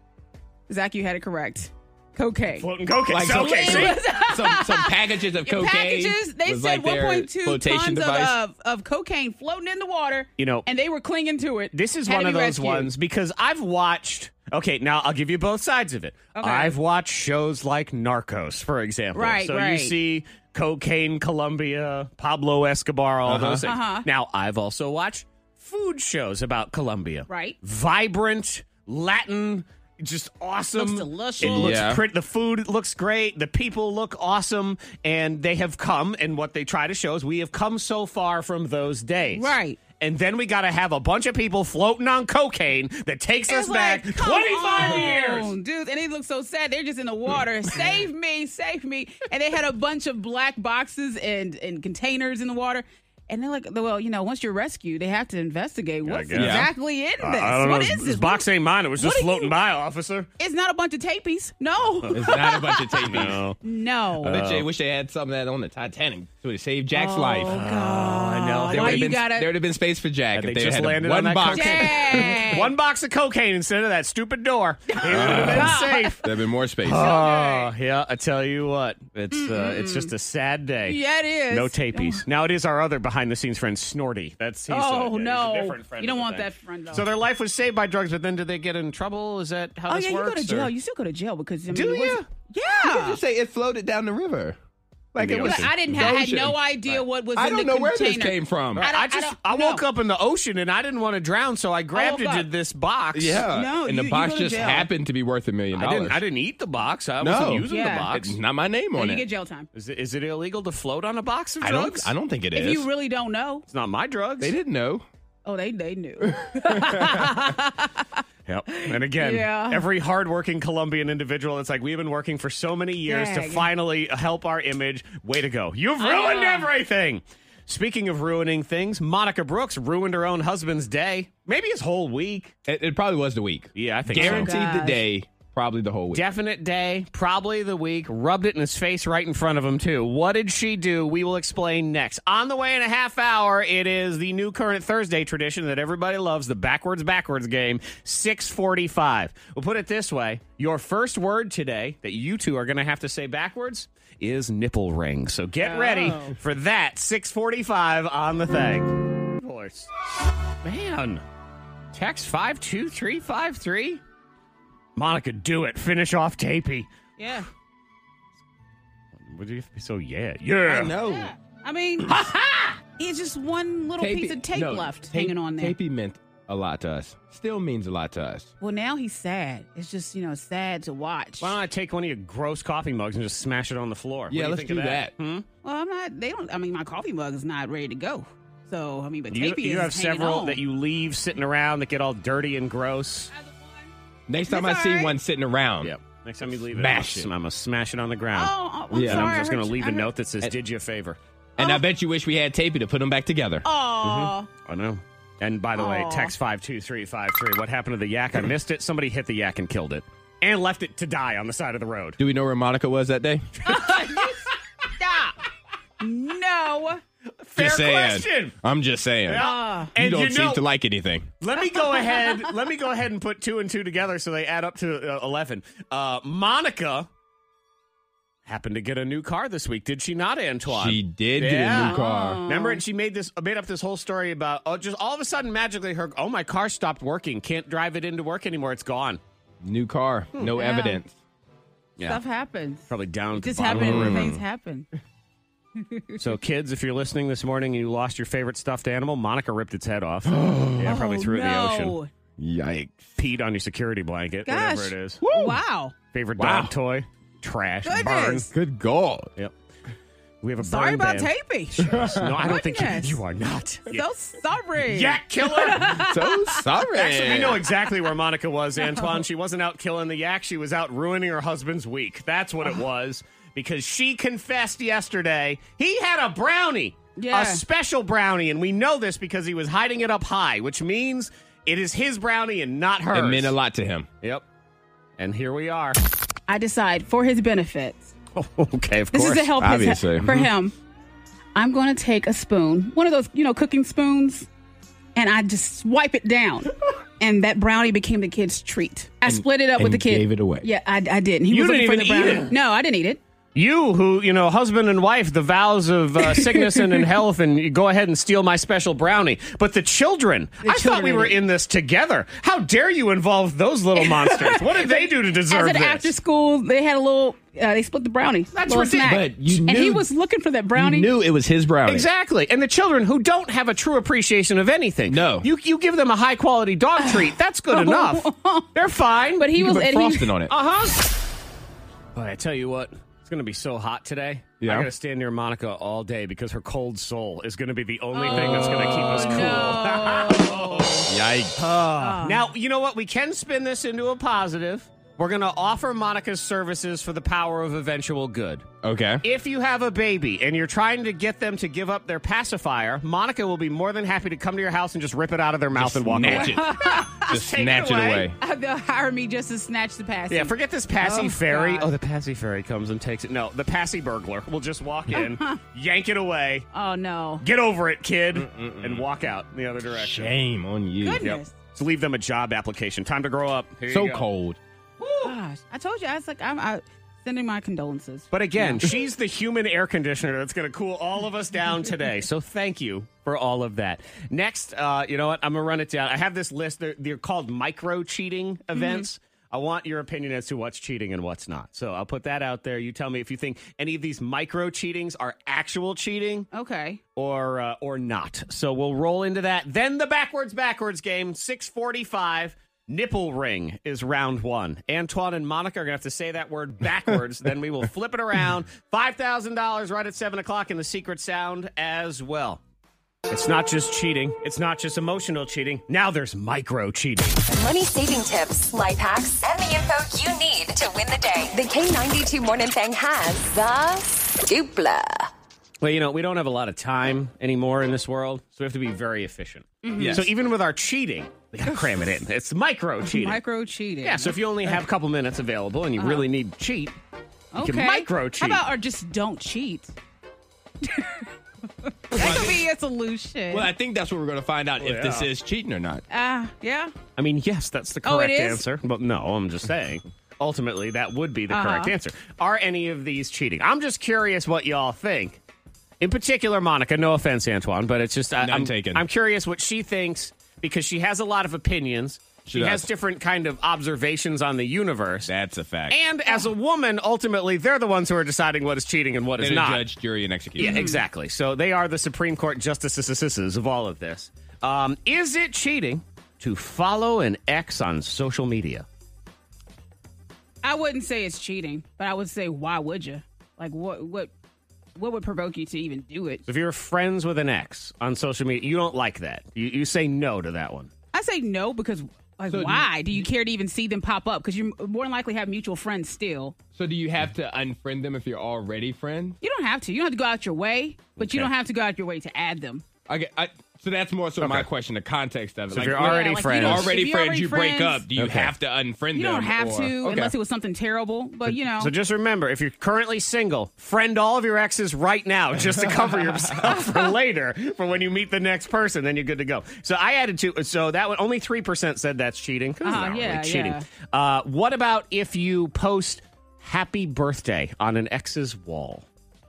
Zach, you had it correct. Cocaine. floating cocaine. Like So- okay, okay, see? some, some some packages of cocaine. Packages. They was said like their 1.2 flotation tons of, device. uh, of of cocaine floating in the water. You know- and they were clinging to it. This is Had one to of be those rescued. ones because I've watched. Okay, now I'll give you both sides of it. Okay. I've watched shows like Narcos, for example. Right, So you right. see cocaine, Colombia, Pablo Escobar, all those things. Uh-huh. Now I've also watched food shows about Colombia. Right. Vibrant Latin. Just awesome. Looks delicious. It looks Yeah. pretty. The food looks great. The people look awesome. And they have come. And what they try to show is we have come so far from those days. Right. And then we got to have a bunch of people floating on cocaine that takes It's us back like, 25 come years. on, Dude, and they look so sad. They're just in the water. save me, save me. And they had a bunch of black boxes and, and containers in the water. And they're like, well, you know, once you're rescued, they have to investigate what's guess. exactly in this. What is This, this? box ain't mine. It was what just are floating you- by, officer. It's not a bunch of tapies. No. It's not a bunch of tape. no. I bet you they wish they had something that on the Titanic would have saved Jack's Oh, life. God. I know. They There Why would have you been, gotta- there would have been space for Jack And if they they just had landed one on that box. cocaine. Dang. One box of cocaine instead of that stupid door. It would have been safe. There'd have been more space. Oh, yeah. I tell you what, it's uh, it's just a sad day. Yeah, it is. No tapies. Now it is our other behind the scenes friend, Snorty. That's he's, uh, yeah, Oh, he's a no. different friend You don't of the want thing. that friend, though. So their life was saved by drugs, but then did they get in trouble? Is that how oh, this yeah, you works? go to jail. or- You still go to jail because, I mean, Do it wasn't- You could Yeah. just say it floated down the river. Like In it the was. But I didn't. I had no idea what was. I in don't the know where this container. came from. I don't- I just don't I, know. woke up in the ocean and I didn't want to drown, so I grabbed woke into up. this box. Yeah. No, and you- the you box go to just jail. happened to be worth a million I dollars. didn't I didn't eat the box. I No. wasn't using Yeah. the box. It's not my name No, on you it. get jail time. Is it, is it illegal to float on a box of I drugs? don't. I don't think it is. If you really don't know, It's not my drugs. they didn't know. oh, they they knew. Yep. And again, Yeah. every hardworking Colombian individual, it's like we've been working for so many years to Dang. finally help our image. Way to go. You've ruined everything. Speaking of ruining things, Monica Brooks ruined her own husband's day. Maybe his whole week. It, it probably was the week. Yeah, I think so. Guaranteed the Oh, Gosh. day. Probably the whole week. Definite day, probably the week. Rubbed it in his face right in front of him, too. What did she do? We will explain next. On the way in a half hour, it is the new current Thursday tradition that everybody loves, the backwards backwards game, 645. We'll put it this way. Your first word today that you two are going to have to say backwards is nipple ring. So get ready Oh. for that, 645 on the thing. Divorce. Man. Text 52353. Monica, do it. Finish off Tapey. yeah. Would you have to be so yeah? Yeah. I know. I mean, it's just one little Tapey- piece of tape no, left tape- hanging on there. Tapey meant a lot to us. Still means a lot to us. Well, now he's sad. It's just you know sad to watch. Why don't I take one of your gross coffee mugs and just smash it on the floor? What Yeah, you let's think of do that. Hmm? Well, I'm not. They don't. I mean, my coffee mug is not ready to go. So I mean, but You, Tapey you is have hanging several on. that you leave sitting around that get all dirty and gross. Next time It's I all see right. one sitting around. Next time you leave Smash it, it. I'm gonna smash it on the ground. Oh, oh, I'm Yeah. and sorry. I'm just I gonna heard leave you- a I heard- note that says, "Did you a favor?" Oh. And I bet you wish we had Tapey to put them back together. Aw. I know. And by the way, Aw. text five two three five three. What happened to the yak? I missed it. Somebody hit the yak and killed it, and left it to die on the side of the road. Do we know where Monica was that day? Stop. Mm-hmm. No. Fair just saying. question. I'm just saying. Yeah. You and don't you seem know, to like anything. Let me go ahead. let me go ahead and put two and two together so they add up to uh, eleven. Uh, Monica happened to get a new car this week, did she not, Antoine? She did get a Yeah. Oh. new car. Remember, and she made this made up this whole story about oh, just all of a sudden magically her oh my car stopped working, can't drive it into work anymore, it's gone. New car. No Yeah. evidence. Hmm, Yeah, Stuff happens. probably down. at It the just bottom of happens the when river. things happen. so, kids, if you're listening this morning and you lost your favorite stuffed animal, Monica ripped its head off. yeah, probably Oh, threw it in the no. ocean. Yikes. Peed on your security blanket, whatever Gosh. it is. Wow. Favorite Wow. dog toy, trash, burn. Goodness. Good goal. Yep. We have a Sorry burn about ban. taping. No, I don't think Goodness. you, you are not. So sorry. Yak killer. So sorry. Actually, we know exactly where Monica was, Antoine. She wasn't out killing the yak. She was out ruining her husband's week. That's what it was. Because she confessed yesterday he had a brownie, Yeah. a special brownie. And we know this because he was hiding it up high, which means it is his brownie and not hers. It meant a lot to him. Yep. And here we are. I decide for his benefit. okay, of This is to help his, obviously. Mm-hmm. for him. I'm going to take a spoon, one of those, you know, cooking spoons, and I just swipe it down. and that brownie became the kid's treat. I split it up with and the kid. gave it away. Yeah, I, I didn't. He You was looking didn't for even the eat brownie. it. No, I didn't eat it. You, who, you know, husband and wife, the vows of uh, sickness and in health, and you go ahead and steal my special brownie. But the children, I thought children we ate were it. in this together. How dare you involve those little monsters? What did they do to As deserve an this? after school, they had a little. Uh, they split the brownie. That's little ridiculous. snack. But you and he knew- was looking for that brownie. You knew it was his brownie. Exactly. And the children who don't have a true appreciation of anything. No. You, you give them a high quality dog treat. That's good enough. They're fine. Oh. but he You was. put and he- frosting on it. Uh huh. Boy, I tell you what, it's going to be so hot today. Yeah. I got to stand near Monica all day because her cold soul is going to be the only Oh, thing that's going to keep us cool. Yikes. Now, you know what? We can spin this into a positive. We're going to offer Monica's services for the power of eventual good. okay. If you have a baby and you're trying to get them to give up their pacifier, Monica will be more than happy to come to your house and just rip it out of their mouth and walk snatch away. it. Just Take it snatch it away. away. Uh, They'll hire me just to snatch the pass. Yeah, forget this passy Oh, fairy. God. Oh, the passy fairy comes and takes it. No, the passy burglar will just walk in, yank it away, Oh no. get over it, kid, and walk out the other direction. Shame on you. Goodness. So leave them a job application. Time to grow up. Here you So go. cold. Gosh, I told you. I was like, I'm I, sending my condolences. But again, she's the human air conditioner that's going to cool all of us down today. So thank you for all of that. Next, uh, you know what? I'm going to run it down. I have this list. They're, they're called micro cheating events. I want your opinion as to what's cheating and what's not. So I'll put that out there. You tell me if you think any of these micro cheatings are actual cheating Okay. or uh, or not. So we'll roll into that. Then the backwards backwards game 645 nipple ring is round 1. Antoine and Monica are going to have to say that word backwards then we will flip it around. $5,000 right at 7 o'clock in the secret sound as well. It's not just cheating. It's not just emotional cheating. Now there's micro cheating. Money saving tips, life hacks, and the info you need to win the day. The K92 Morning Thing has the dupla. Well, you know, we don't have a lot of time anymore in this world, so we have to be very efficient. Yes. So even with our cheating, we got to cram it in. It's micro cheating. Micro cheating. Yeah, so if you only have a couple minutes available and you really need to cheat, you Uh-huh. okay. can micro cheat. How about or just don't cheat? that could be a solution. Well, I think that's what we're going to find out if Oh, yeah. this is cheating or not. Ah, yeah. I mean, yes, that's the Oh, it correct is? answer. But no, I'm just saying. Ultimately, that would be the Uh-huh. correct answer. Are any of these cheating? I'm just curious what y'all think. In particular, Monica. No offense, Antoine, but it's just I, None I'm taken. I'm curious what she thinks because she has a lot of opinions. She, She has does. different kind of observations on the universe. That's a fact. and as a woman, ultimately, they're the ones who are deciding what is cheating and what is Then a not. judge, jury, and execution. Yeah, exactly. So they are the Supreme Court justices of all of this. Um, is it cheating to follow an ex on social media? I wouldn't say it's cheating, but I would say why would you? Like what what what would provoke you to even do it? If you're friends with an ex on social media, you don't like that. You, you say no to that one. I say no because like why do you care to even see them pop up? Because you more than likely have mutual friends still. So do you have to unfriend them if you're already friends? You don't have to. You don't have to go out your way, but you Okay. don't have to go out your way to add them. Okay, I, so that's more so my question, the context of it. So Like, if you're if already like, you friends, you're don't- already If you're friends, already you break friends- up. Do you Okay. have to unfriend You them? don't have or- to Okay. unless it was something terrible. But you know, so just remember, if you're currently single, friend all of your exes right now just to cover yourself for later, for when you meet the next person, then you're good to go. So I added two. So that one, only three percent said that's cheating. 'cause it's Uh-huh, not really yeah, cheating. yeah. Uh, what about if you post "Happy Birthday" on an ex's wall?